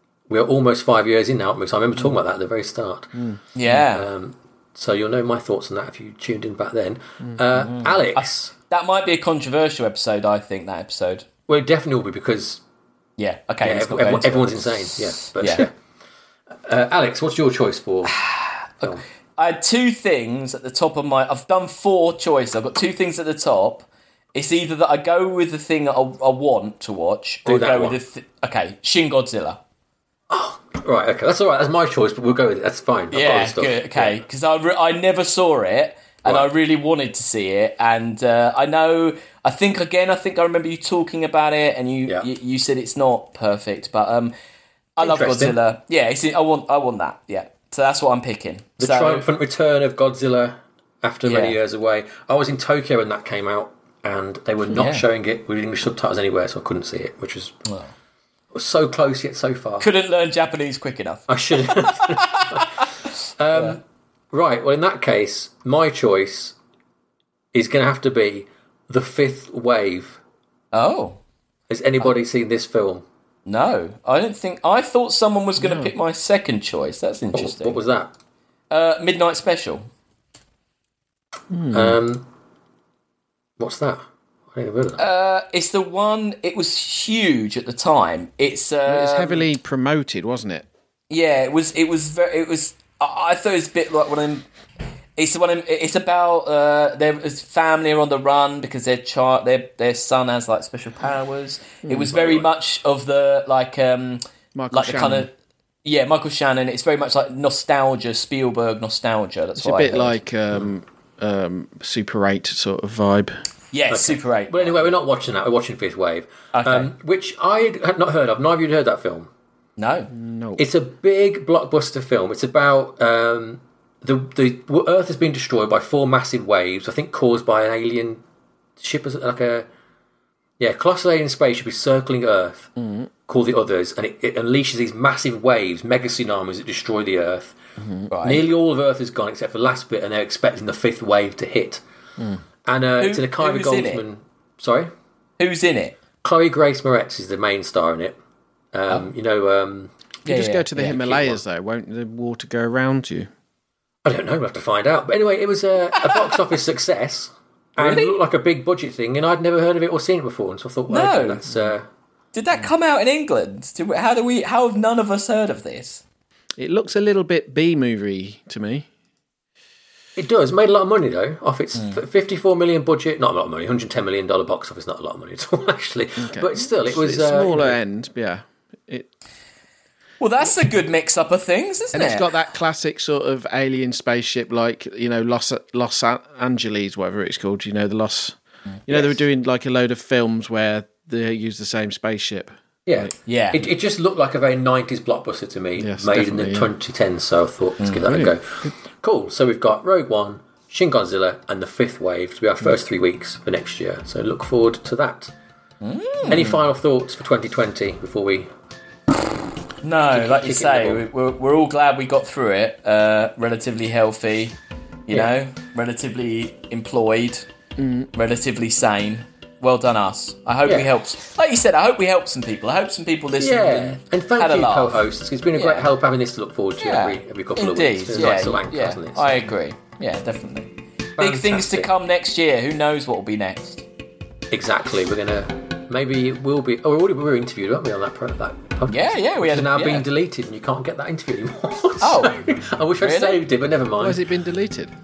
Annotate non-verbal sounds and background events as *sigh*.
we're almost five years in now. Because I remember talking about that at the very start. Yeah. Um, so you'll know my thoughts on that if you tuned in back then. Uh, Alex, that might be a controversial episode. I think that episode. well, it definitely will be because Yeah. Okay. yeah, let's ev- not go everyone, into it. everyone's insane. Yeah, but Yeah. yeah. Uh, Alex, what's your choice for? *sighs* film? I had two things at the top of my. I've done four choices. I've got two things at the top. It's either that I go with the thing I, I want to watch, or go one. with the. Th- okay, Shin Godzilla. Oh, right, okay, that's all right. That's my choice, but we'll go with it. That's fine. I've Yeah, good. Okay, because I, re- I never saw it, and Right. I really wanted to see it, and uh, I know. I think again. I think I remember you talking about it, and you Yeah. you, you said it's not perfect, but um, I love Godzilla. Yeah, it's, I want I want that. Yeah, so that's what I'm picking. The so, triumphant return of Godzilla after many Yeah. years away. I was in Tokyo when that came out, and they were not Yeah. showing it with English subtitles anywhere, so I couldn't see it, which was, so close yet so far. Couldn't learn Japanese quick enough. I should have. *laughs* um, Right, well, in that case, my choice is going to have to be The Fifth Wave. Oh. Has anybody seen this film? No, I don't think. I thought someone was going to pick my second choice. That's What, interesting. what was that? uh, Midnight Special. Um, what's that? I ain't heard of. Uh, it's the one. It was huge at the time. It's uh, It's heavily promoted, wasn't it? yeah. It was. It was very. It was. I, I thought it was a bit like one of them. It's the one. of It's about uh, their family are on the run because their child, their their son has like special powers. it was very much of the like um Michael like the kind of yeah Michael Shannon. It's very much like nostalgia, Spielberg nostalgia. That's It's a what I bit heard. like um, um, Super 8 sort of vibe. yeah, Super Eight. But anyway, we're not watching that. We're watching Fifth Wave, Okay. um, which I had not heard of. Neither of you had heard that film. No, no. It's a big blockbuster film. It's about um, the the Earth has been destroyed by four massive waves. I think caused by an alien ship, like a yeah, colossal alien spaceship is circling Earth, called the Others, and it, it unleashes these massive waves, mega tsunamis that destroy the Earth. right. Nearly all of Earth is gone except for the last bit, and they're expecting the fifth wave to hit. And uh, it's an Akiva who's in it? Goldsman. Sorry, Who's in it? Chloe Grace Moretz is the main star in it. Um, You know, um, If you Yeah, just yeah, go to the yeah, Himalayas, though, won't the water go around you? I don't know. We'll have to find out. But anyway, it was a, a box *laughs* office success. And Really? it looked like a big budget thing, and I'd never heard of it or seen it before. And so I thought, well, No. okay, that's uh, Did that come out in England? How do we? How have none of us heard of this? It looks a little bit B movie to me. it does made a lot of money though. Off its Hmm. f- 54 million budget, not a lot of money. 110 million dollar box office, not a lot of money at all, *laughs* actually. But still, it was it's uh, smaller end, yeah. It, Well, that's a good mix-up of things, isn't and it? And it's got that classic sort of alien spaceship, like you know Los Los Angeles, whatever it's called. You know the Los. You know they were doing like a load of films where they use the same spaceship. Yeah, Yeah. It, it just looked like a very '90s blockbuster to me, Yes, made in the definitely, 2010s. So I thought, let's give that a mm, go. Cool. So we've got Rogue One, Shin Godzilla, and the Fifth Wave to be our first three weeks for next year. So look forward to that. Mm. Any final thoughts for 2020 before we? No, like you kick in say, we- we're, we're all glad we got through it. Uh, relatively healthy, you Yeah. know, relatively employed, relatively sane. Well done, us. I hope Yeah. we helped. Like you said, I hope we helped some people. I hope some people listened. Yeah, and, and thank had a you, co-hosts. It's been a great Yeah. help having this to look forward to every every couple of weeks. Yeah, nice anchor, yeah. I agree. Yeah, definitely. Big things to come next year. Who knows what will be next? Exactly. We're gonna maybe we'll be. Oh, we already were interviewed, weren't we, on that that podcast? Yeah, yeah, we Which had now yeah. being deleted, and you can't get that interview anymore. *laughs* Oh, I wish I really? saved it, but never mind. Why has it been deleted?